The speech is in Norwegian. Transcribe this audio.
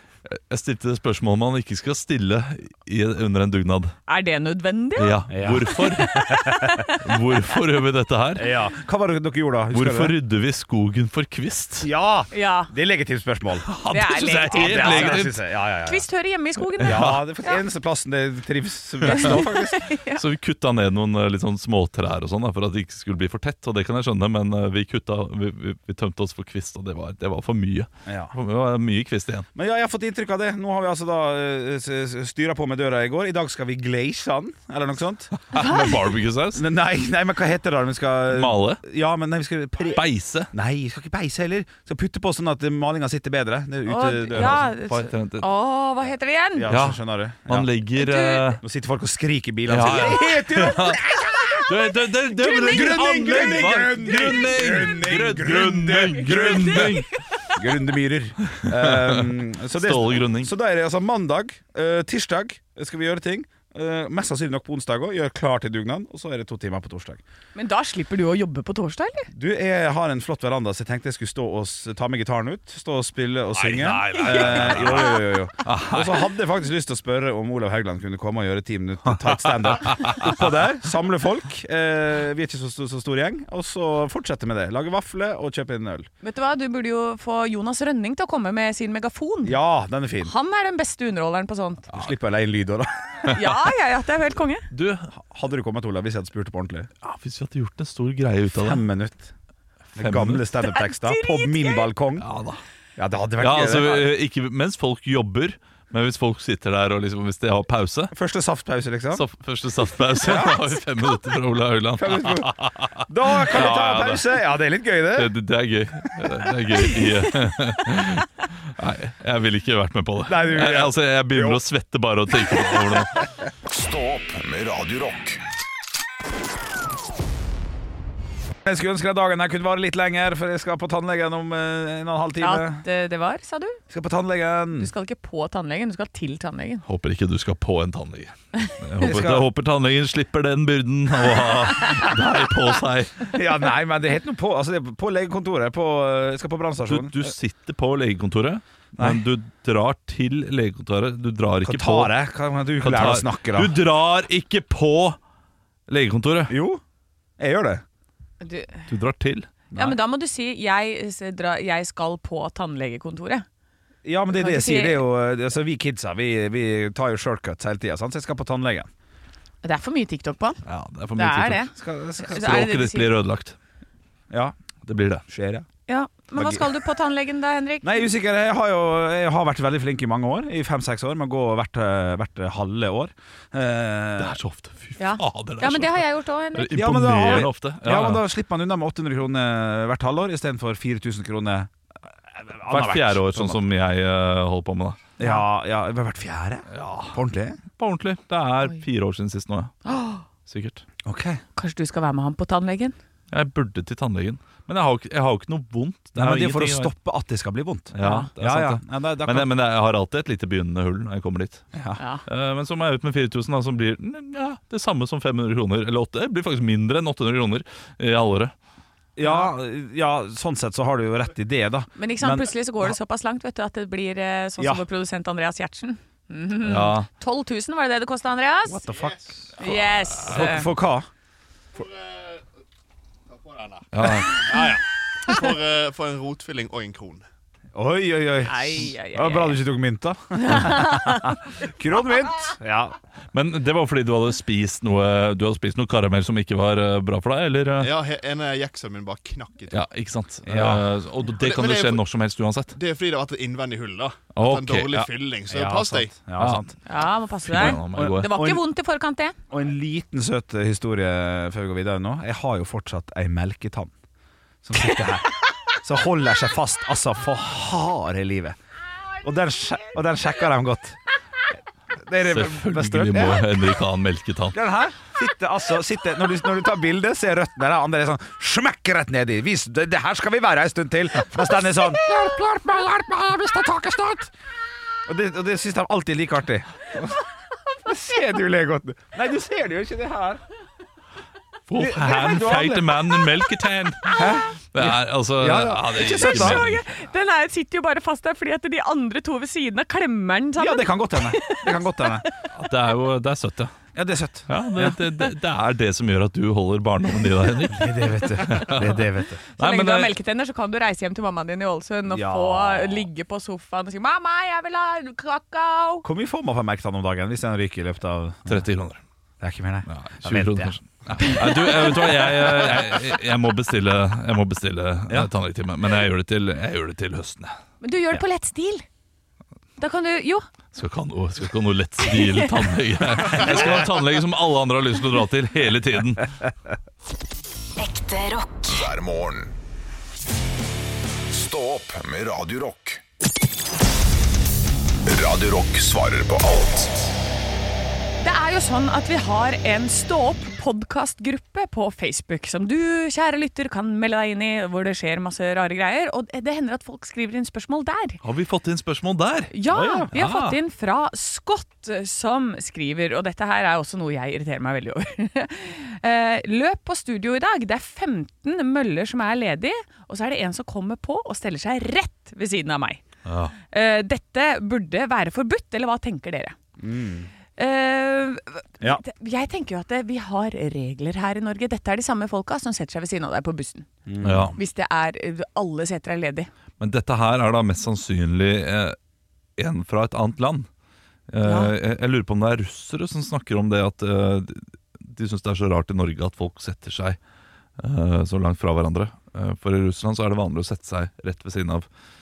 Jeg stilte det spørsmålet man ikke skal stille i, under en dugnad. Er det nødvendig? Ja, Ja. hvorfor? Hvorfor gjør vi dette her? Ja. Hva var det dere gjorde da? Husker Hvorfor dere det? rydder vi skogen for kvist? Ja! Ja. Det er legitimt spørsmål. Ja, det det er syns jeg legitimt. er Ja, helt det legitimt. synes jeg. Ja, ja, ja. Kvist hører hjemme i skogen. det. Ja, det er faktisk eneste plassen det trives best nå, faktisk. Så vi kutta ned noen eh, litt sånn småtrær og sånn da, for at det ikke skulle bli for tett. Og det kan jeg skjønne, men eh, vi, kutta, vi, vi, vi tømte oss for kvist, og det var, det var for mye. Ja. Det var mye kvist igjen. Men ja, jeg har fått inntrykk av det. Nå har vi altså da uh, styra på med døra i går. I dag skal vi glaze den, eller noe sånt. Med barbecuesaus? Nei, nei, men hva heter det? da? Vi skal Male? Ja, men nei, vi skal pre... Beise? Nei, vi skal ikke beise heller. Vi skal putte på sånn at malinga sitter bedre. Det er ute Å, døra. ja. altså. det- Bare tenk- Å, hva heter det igjen? Ja, Ja. så skjønner du. Ja. Man legger eh, Nå sitter folk og skriker i bilene. Ja, Ja, ja. ja. det- det- det- det- Grunning, Grunning! grunning, Hva? grunning, Grunning! grunning, Grunning! Grunning! Grundemyrer. Um, så det- Ståle Grunning. Så da er det altså mandag, eh, tirsdag skal vi gjøre ting. Eh, mest sannsynlig nok på onsdag òg. Gjør klar til dugnad. Og så er det to timer på torsdag. Men da slipper du å jobbe på torsdag, eller? Du, jeg har en flott veranda, så jeg tenkte jeg skulle stå og s- ta med gitaren ut. Stå og spille og synge. nei, nei, Eh, jo, jo, jo, jo. Og så hadde jeg faktisk lyst til å spørre om Olav Haugland kunne komme og gjøre ti minutter tight standup oppå der. Samle folk. Eh, vi er ikke så, så, så stor gjeng. Og så fortsette med det. Lage vafler og kjøpe inn øl. Vet Du hva, du burde jo få Jonas Rønning til å komme med sin megafon. Ja, den er fin. Han er den beste underholderen på sånt. Du slipper å leie inn lyd òg, da. Ja, ja, ja, det er jo helt konge. Du, Hadde du kommet, Olav, hvis jeg hadde spurt på ordentlig? ja, hvis vi hadde gjort en stor greie ut av det Fem minutter. Med Fem gamle minutter. standup-tekster på min balkong. Ja da. Ja, det hadde vært Ja, gøy. altså, det. eh, ikke mens folk jobber, men hvis folk sitter der og liksom, hvis de har pause Første saftpause, liksom. så Første saftpause, da har vi fem minutter fra Ola Høiland. Fem minutter på- Da kan vi ta Ja, ja, det- pause! Ja, det er litt gøy, det. Det, det, det er gøy. Det er gøy i, Nei, jeg ville ikke vært med på det. Nei, du vil jeg, ikke. altså, jeg begynner Jo. å svette bare av å tenke på det. nå. Stå opp med Radio Rock. Jeg skulle ønske at dagen her kunne vare litt lenger, for jeg skal på tannlegen om eh, en og en halv Ja, time. det, det var, sa du. Jeg skal på tannlegen. Du skal ikke på tannlegen, du skal til tannlegen. Håper ikke du skal på en tannlege. Jeg Jeg håper, skal- jeg håper tannlegen slipper den byrden å ha deg på seg. Ja, nei, men det heter noe på Altså, det er på legekontoret. På, eh, jeg skal på Du, brannstasjonen. du sitter på legekontoret, men du drar til legekontoret. Du drar ikke på Katare. Kan du ikke lære å snakke, da? Du drar ikke på legekontoret. Jo, jeg gjør det. Du, Du drar til. ja, men da må du si jeg, s- dra- 'jeg skal på tannlegekontoret'. Ja, men det Kan er det ikke jeg si- sier. Det er jo, eh, altså, vi kidsa vi, vi tar jo shortcuts hele tida, så jeg skal på tannlegen. Det er for mye TikTok på han. Ja, det er for Det mye er tid det. til. Skal, Så er skal, det det Språket du ditt sier. blir ødelagt. ja, Det blir det. skjer det. Ja, Men hva skal du på tannlegen da, Henrik? Nei, jeg er usikker. Jeg har jo jeg har vært veldig flink i mange år. I fem-seks år. Med å gå hvert, eh, hvert halve år. Eh, Det er så ofte. Fy Ja. fader, det er Ja, men så det har ofte. jeg gjort òg, Henrik. Det er Ja, men da har- Imponerende ofte. Ja, men da slipper man unna med 800 kroner hvert halvår istedenfor 4000 kroner Eh, Hvert fjerde år, sånn som jeg eh, holder på med. da Ja, ja hvert fjerde? På ordentlig? På ordentlig. Det er fire år siden sist nå, ja. Sikkert. Ok. Kanskje du skal være med han på tannlegen? Jeg burde til tannlegen. Men jeg har jo ikke, jeg har jo ikke noe vondt. Nei, men det jo er for å ingenting å- stoppe at det skal bli vondt. Ja, det er sant, det. Nei, da- da Men, jeg- kan, men jeg har alltid et lite begynnende hull når jeg kommer dit. ja. Ja. Eh, Men så må jeg ut med 4000, da, som blir mm, ja, det samme som 500 kroner. Eller åtte, det blir faktisk mindre enn 800 kroner i halvåret. Ja, ja, sånn sett så har du jo rett i det, da. Men ikke sant, Men- plutselig så går det såpass langt vet du, at det blir eh, sånn Ja. som vår produsent Andreas Gjertsen. Mm. Ja. 12 000 var det det det kosta, Andreas? What the fuck? Yes! For, for hva? eh, Ta på deg den der. Ja. For, eh, for en rotfylling og en kron. Oi, oi, oi. Ai, ai, ai, Det var Bra du ikke tok mynt, da. Kronmynt. Ja. Men det var fordi du hadde spist noe Du hadde spist noe karamell som ikke var eh, bra for deg, eller? eh? Ja, he- ene jeksen min bare knakk i to. Ja, ikke sant? Ja. Eh, og det kan Men jo det er skje for- når som helst uansett. Det er fordi det har vært et innvendig hull, da. At en Ok, dårlig ja. fylling, så Ja, pass deg. sant. Ja, sant. Ja, må passe Ja, deg. nå må jeg gå. Det var Og en- ikke vondt i forkant, det. Og en liten søt historie før vi går videre nå. Jeg har jo fortsatt ei melketann som sitter her. Som holder seg fast, altså for harde livet. Og den, sje- og den sjekker de godt. Det er det beste Selvfølgelig jeg vet. må Ja. Henrik ha en melketann. Den her sitter altså sitter, når, du, når du tar bilde, ser røttene der. Andre er sånn Smekk rett nedi! Vis, det, det her skal vi være ei stund til! Mens den er sånn Hjelp, hjelp meg, hjelp meg, jeg mister taket snart! Og det, og det syns de alltid er like artig. Det ser du le godt. Nei, du ser det jo ikke, det her. Hvor Det- det er hen helt vanlig. feite mannen en melketann? Det er altså Ja, ja. ja, det Ikke gir søtt, da. mening. Den her sitter jo bare fast der fordi at de andre to ved siden av klemmer den Ja, sammen. det kan godt hende. Det kan godt hende. Det er jo det er søtt, ja. Ja, det er søtt. ja det, det, det, det er det som gjør at du holder barndommen i deg, Henrik. Det er det, vet du. Det er det, vet du. Så lenge men du har det- melketenner, så kan du reise hjem til mammaen din i Ålesund og Ja. få ligge på sofaen og si 'mamma, jeg vil ha kakao'. Hvor mye får man for merketann om dagen hvis den ryker i løpet av 30 kroner. Det er ikke mer, nei. Ja, Da 20 venter kroner jeg. kanskje. Nei, du, jeg, vet du hva, jeg, eh, jeg, jeg må bestille, jeg må bestille Ja. eh, tannlegetime, men jeg gjør det til, jeg gjør det til høsten. jeg. Men du gjør det på lett stil. Da kan du Jo, Skal ikke ha noe, skal ikke ha noe lett stil tannlege. Jeg skal ha en tannlege som alle andre har lyst til å dra til hele tiden. Ekte rock. hver morgen. Stå opp med Radio Rock. Radio Rock svarer på alt Det er jo sånn at vi har en Stå opp-podkastgruppe på Facebook som du, kjære lytter, kan melde deg inn i, hvor det skjer masse rare greier. Og det hender at folk skriver inn spørsmål der. Har vi fått inn spørsmål der? Ja, Å ja. vi har Ah. fått inn fra Scott eh, som skriver, og dette her er også noe jeg irriterer meg veldig over. Eh, Løp på studio i dag. Det er 15 møller som er ledige, og så er det en som kommer på og steller seg rett ved siden av meg. Ja. Eh, Dette burde være forbudt, eller hva tenker dere? Mm. Eh, Ja. det- Jeg tenker jo at eh, vi har regler her i Norge. Dette er de samme folka som setter seg ved siden av deg på bussen. Ja. Hvis det er eh, alle seter er ledig. Men dette her er da mest sannsynlig eh, en fra et annet land. Eh, Ja. jeg, jeg lurer på om det er russere som snakker om det at eh, de- de syns det er så rart i Norge at folk setter seg eh, så langt fra hverandre. Eh, for i Russland så er det vanlig å sette seg rett ved siden av